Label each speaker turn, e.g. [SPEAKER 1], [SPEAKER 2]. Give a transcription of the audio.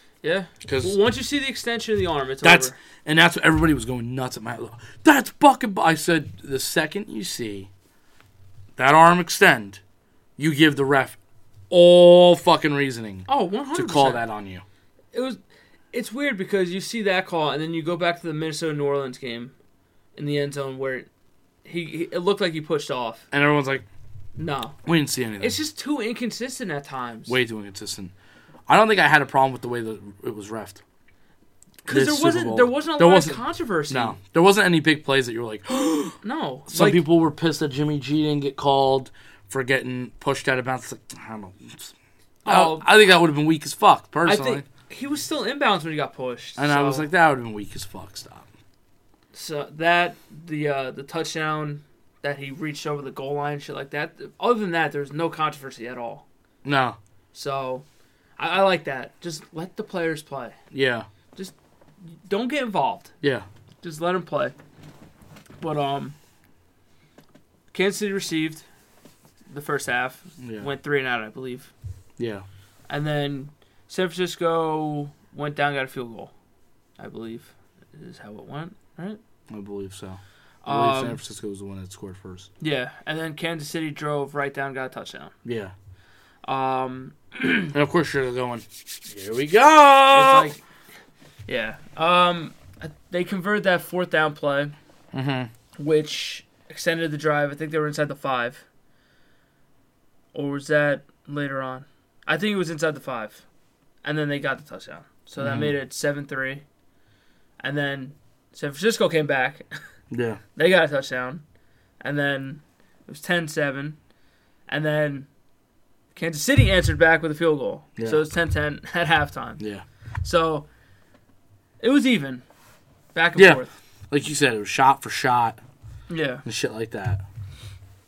[SPEAKER 1] Yeah.
[SPEAKER 2] because
[SPEAKER 1] Well, once you see the extension of the arm, it's
[SPEAKER 2] that's
[SPEAKER 1] over.
[SPEAKER 2] and that's what everybody was going nuts at my. That's fucking. I said the second you see that arm extend, you give the ref all fucking reasoning.
[SPEAKER 1] Oh, 100%.
[SPEAKER 2] to call that on you.
[SPEAKER 1] it was it's weird because you see that call and then you go back to the Minnesota New Orleans game in the end zone where he, he it looked like he pushed off.
[SPEAKER 2] And everyone's like,
[SPEAKER 1] No.
[SPEAKER 2] we didn't see anything.
[SPEAKER 1] It's just too inconsistent at times.
[SPEAKER 2] Way too inconsistent. I don't think I had a problem with the way that it was refed. this
[SPEAKER 1] because there
[SPEAKER 2] Super Bowl.
[SPEAKER 1] wasn't there wasn't a
[SPEAKER 2] There
[SPEAKER 1] lot
[SPEAKER 2] wasn't-
[SPEAKER 1] of controversy.
[SPEAKER 2] No, there wasn't any big plays that you were like.
[SPEAKER 1] no.
[SPEAKER 2] Some
[SPEAKER 1] like,
[SPEAKER 2] people were pissed that Jimmy G didn't get called for getting pushed out of bounds. It's Like, I don't know.
[SPEAKER 1] Oh.
[SPEAKER 2] I, I think that would have been weak as fuck.
[SPEAKER 1] I
[SPEAKER 2] Personally,
[SPEAKER 1] think he was still inbounds when he got pushed.
[SPEAKER 2] and I was
[SPEAKER 1] so-
[SPEAKER 2] like, that would have been weak as fuck. Stop.
[SPEAKER 1] so that the uh, the touchdown that he reached over the goal line, shit like that. Other than that, there was no controversy at all.
[SPEAKER 2] No.
[SPEAKER 1] So I, I like that. Just let the players play.
[SPEAKER 2] Yeah.
[SPEAKER 1] Don't get involved.
[SPEAKER 2] Yeah.
[SPEAKER 1] Just let them play. But um, Kansas City received the first half.
[SPEAKER 2] Yeah.
[SPEAKER 1] Went three and out, I believe,
[SPEAKER 2] Yeah.
[SPEAKER 1] and then San Francisco went down, got a field goal, I believe, is how it went. Right?
[SPEAKER 2] I believe so. I believe
[SPEAKER 1] Um,
[SPEAKER 2] San Francisco was the one that scored first.
[SPEAKER 1] Yeah, and then Kansas City drove right down, got a touchdown.
[SPEAKER 2] Yeah.
[SPEAKER 1] Um,
[SPEAKER 2] And of course you're going. Here we go.
[SPEAKER 1] It's like, yeah. Um, they converted that fourth down play,
[SPEAKER 2] mm-hmm.
[SPEAKER 1] which extended the drive. I think they were inside the five. Or was that later on? I think it was inside the five, and then they got the touchdown. So that
[SPEAKER 2] Mhm.
[SPEAKER 1] made it seven three, and then San Francisco came back.
[SPEAKER 2] Yeah.
[SPEAKER 1] They got a touchdown, and then it was 10-7, and then Kansas City answered back with a field goal.
[SPEAKER 2] Yeah.
[SPEAKER 1] So it was 10-10 at halftime.
[SPEAKER 2] Yeah.
[SPEAKER 1] So it was even. Back and
[SPEAKER 2] Yeah.
[SPEAKER 1] forth.
[SPEAKER 2] like you said, it was shot for shot
[SPEAKER 1] Yeah.
[SPEAKER 2] and shit like that.